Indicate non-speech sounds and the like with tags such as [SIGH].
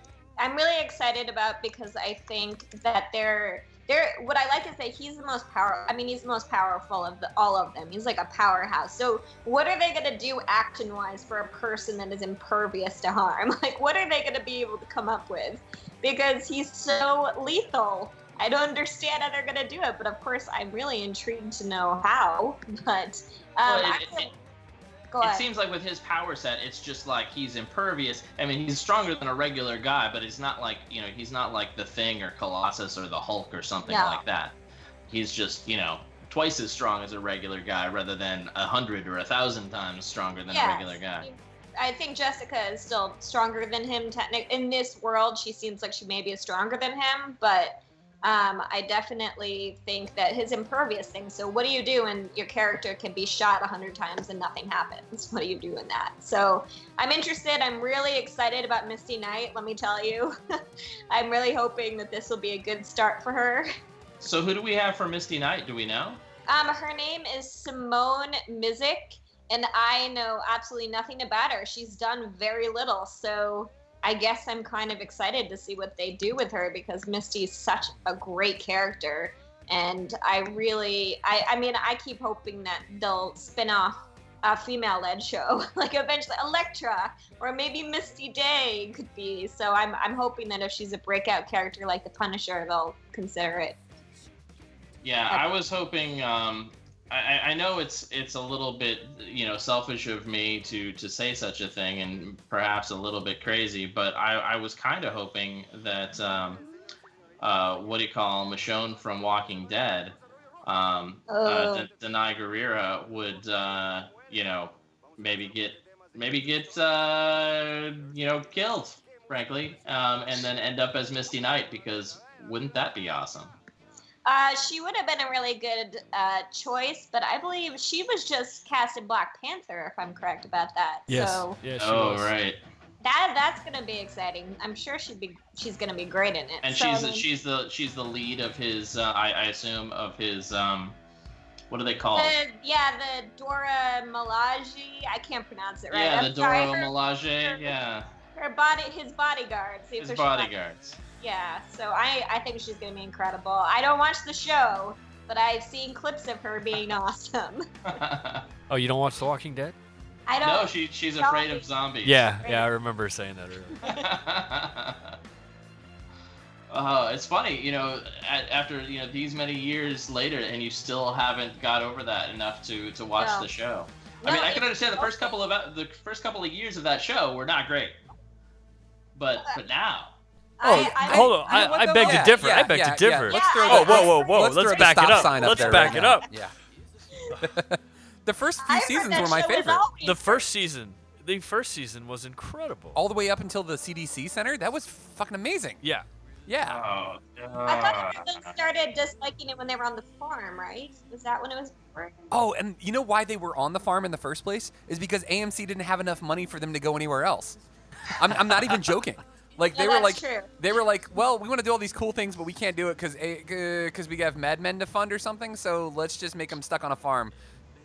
I'm really excited about because I think that they're they're what I like is that he's the most power I mean he's the most powerful of the, all of them. He's like a powerhouse. So what are they going to do action wise for a person that is impervious to harm? [LAUGHS] Like what are they going to be able to come up with? Because he's so lethal. I don't understand how they're going to do it, but of course I'm really intrigued to know how. [LAUGHS] But um, Well, it- I'm it- really- go It ahead. seems like with his power set, it's just like he's impervious. I mean, he's stronger than a regular guy, but he's not like you know, he's not like the Thing or Colossus or the Hulk or something No. like that. He's just you know twice as strong as a regular guy, rather than a hundred or a thousand times stronger than Yes. a regular guy. I think Jessica is still stronger than him. Technic in this world, she seems like she maybe is stronger than him, but um, I definitely think that his impervious thing. So, what do you do when your character can be shot a hundred times and nothing happens? [LAUGHS] What do you do in that? So, I'm interested. I'm really excited about Misty Knight. Let me tell you, [LAUGHS] I'm really hoping that this will be a good start for her. So who do we have for Misty Knight? Do we know? Um, her name is Simone Mizik, and I know absolutely nothing about her. She's done very little, so I guess I'm kind of excited to see what they do with her because Misty's such a great character, and I really, I, I mean, I keep hoping that they'll spin off a female-led show, [LAUGHS] like eventually Elektra or maybe Misty Day could be. So I'm, I'm hoping that if she's a breakout character like the Punisher, they'll consider it. Yeah, I was hoping. Um, I, I- I know it's it's a little bit you know selfish of me to to say such a thing and perhaps a little bit crazy, but I, I was kind of hoping that um, uh, what do you call Michonne from Walking Dead, um, Oh. uh, D- Denai Guerrera would uh, you know maybe get maybe get uh, you know killed frankly, um, and then end up as Misty Knight because wouldn't that be awesome? Uh, she would have been a really good uh, choice, but I believe she was just cast in Black Panther, if I'm correct about that. So Yeah. She Oh was. right. that that's gonna be exciting. I'm sure she'd be she's gonna be great in it. and So, I she's mean, she's the she's the lead of his uh, I, I assume of his um what do they call it the, yeah the Dora Milaje. I can't pronounce it right. yeah I'm the sorry, Dora her- Milaje yeah Her body, his bodyguards. the his official body- bodyguards [LAUGHS] Yeah. So I I think she's gonna be incredible. I don't watch the show, but I've seen clips of her being [LAUGHS] awesome. Oh, you don't watch The Walking Dead? I don't. no she she's afraid of zombies [LAUGHS] Yeah, yeah, I remember saying that earlier. uh, it's funny you know a after you know these many years later and you still haven't got over that enough to to watch No. the show No, I mean I it's can understand the first couple of e, the first couple of years of that show were not great but but now Oh, hold on. I, I, beg to differ. I beg to differ. oh, whoa, whoa, whoa. Let's, throw the back stop it up. sign Let's there back right it now. up. Yeah. [LAUGHS] [LAUGHS] the first few seasons that were my show was favorite. always The first season, the first season was incredible. Oh. All the way up until the CDC Center, that was fucking amazing. Yeah. Yeah. Oh, I thought everyone started disliking it when they were on the farm, right? Was that when it was born? Oh, and you know why they were on the farm in the first place is because AMC didn't have enough money for them to go anywhere else. I'm, I'm not even joking. Like Yeah, they were like that's true. they were like, well, we want to do all these cool things, but we can't do it because because we have Mad Men to fund or something. So let's just make them stuck on a farm,